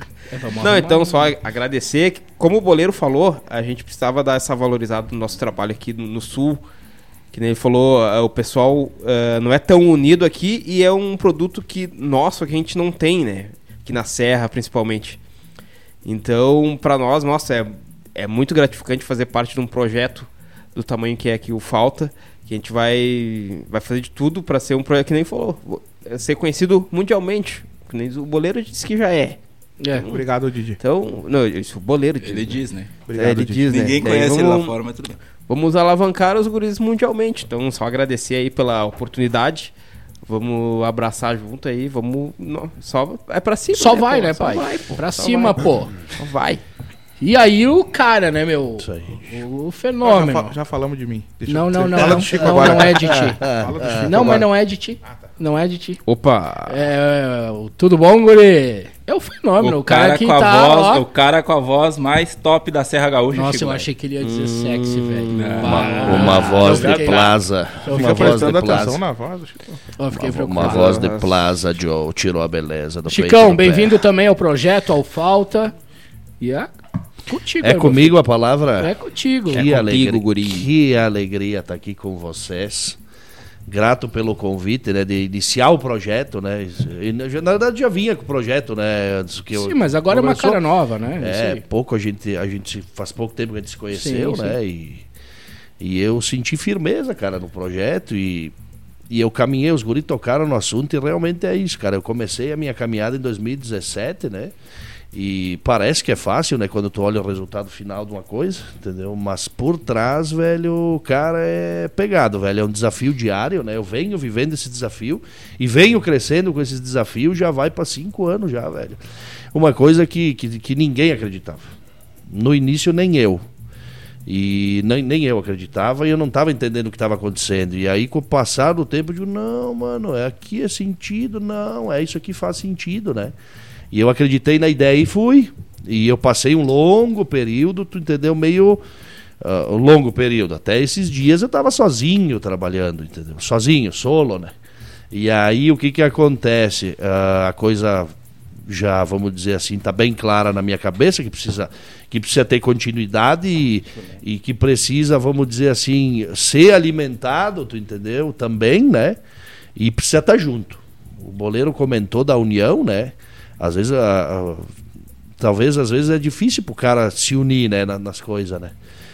É, vamos Não, arrumar. então, só agradecer. que, Como o Boleiro falou, a gente precisava dar essa valorizada no nosso trabalho aqui no, no Sul. Que nem ele falou, ah, o pessoal ah, não é tão unido aqui e é um produto que nosso que a gente não tem, né? Aqui na Serra, principalmente. Então, pra nós, nossa, é, é muito gratificante fazer parte de um projeto do tamanho que é que o falta, que a gente vai, vai fazer de tudo para ser um projeto que nem falou, vou- é ser conhecido mundialmente, que nem o Boleiro disse que já é. É. Obrigado, Didi. Então, não, isso o Boleiro diz, Ele né? diz, né? Obrigado, É, ele Didi. diz, né? Ninguém Daí conhece ele lá vamos- fora, mas tudo bem. Vamos alavancar os guris mundialmente. Então, só agradecer aí pela oportunidade. Vamos abraçar junto aí, vamos. não, só é pra cima. Só né, vai, pô? né, Só pai? vai, pô. pra Só cima, vai. pô. Só vai. E aí o cara, né, meu? Isso aí. O Ah, já, fenômeno. fa- já falamos de mim. Deixa Não, eu- não, não. Fala Não, do Chico não, agora. não é de ti. Fala do Chico Não, agora. mas não é de ti. Não é de ti. Opa! É, é, o tudo bom, guri? É o fenômeno. O cara, que com a tá, voz, ó. o cara com a voz mais top da Serra Gaúcha. Nossa, Chico, eu né? achei que ele ia dizer sexy, velho. Uma, Bah, Hum, é, uma voz eu de fiquei- plaza. Uma Fica voz de prestando atenção plaza. na voz do Chico. Eu fiquei Uma preocupado. voz de plaza, Joe. Tirou a beleza do peito Chicão, do pé. bem-vindo também ao projeto, ao Falta. E é contigo, É meu comigo a palavra? filho. É contigo. Que É alegria, guri. Que alegria estar aqui com vocês. Grato pelo convite, né, de iniciar o projeto, né? E, na já- na verdade já vinha com o projeto, né, antes que eu Sim, mas agora é começou. uma cara nova, né? É, Isso aí. pouco a gente a gente faz pouco tempo que a gente se conheceu, Sim, né? E, e eu senti firmeza, cara, no projeto e e eu caminhei, os guris tocaram no assunto e realmente é isso, cara. Eu comecei a minha caminhada em 2017, né? E parece que é fácil, né? Quando tu olha o resultado final de uma coisa, entendeu? Mas por trás, velho, o cara é pegado, velho. É um desafio diário, né? Eu venho vivendo esse desafio e venho crescendo com esse desafio já vai para cinco anos já, velho. Uma coisa que, que, que ninguém acreditava. No início, nem eu. E nem, nem eu acreditava e eu não estava entendendo o que estava acontecendo. E aí, com o passar do tempo, eu digo: não, mano, é aqui é sentido, não, é isso aqui faz sentido, né? E eu acreditei na ideia e fui. E eu passei um longo período, tu entendeu? Meio. ah, um longo período. Até esses dias eu estava sozinho trabalhando, entendeu? Sozinho, solo, né? E aí o que que acontece? Ah, a coisa já, vamos dizer assim, tá bem clara na minha cabeça que precisa, que precisa ter continuidade e, e que precisa, vamos dizer assim, ser alimentado, tu entendeu? Também, né? E precisa estar junto. O Boleiro comentou da união, né? Às vezes a- a- talvez às vezes é difícil pro cara se unir, né, na- nas coisas, né?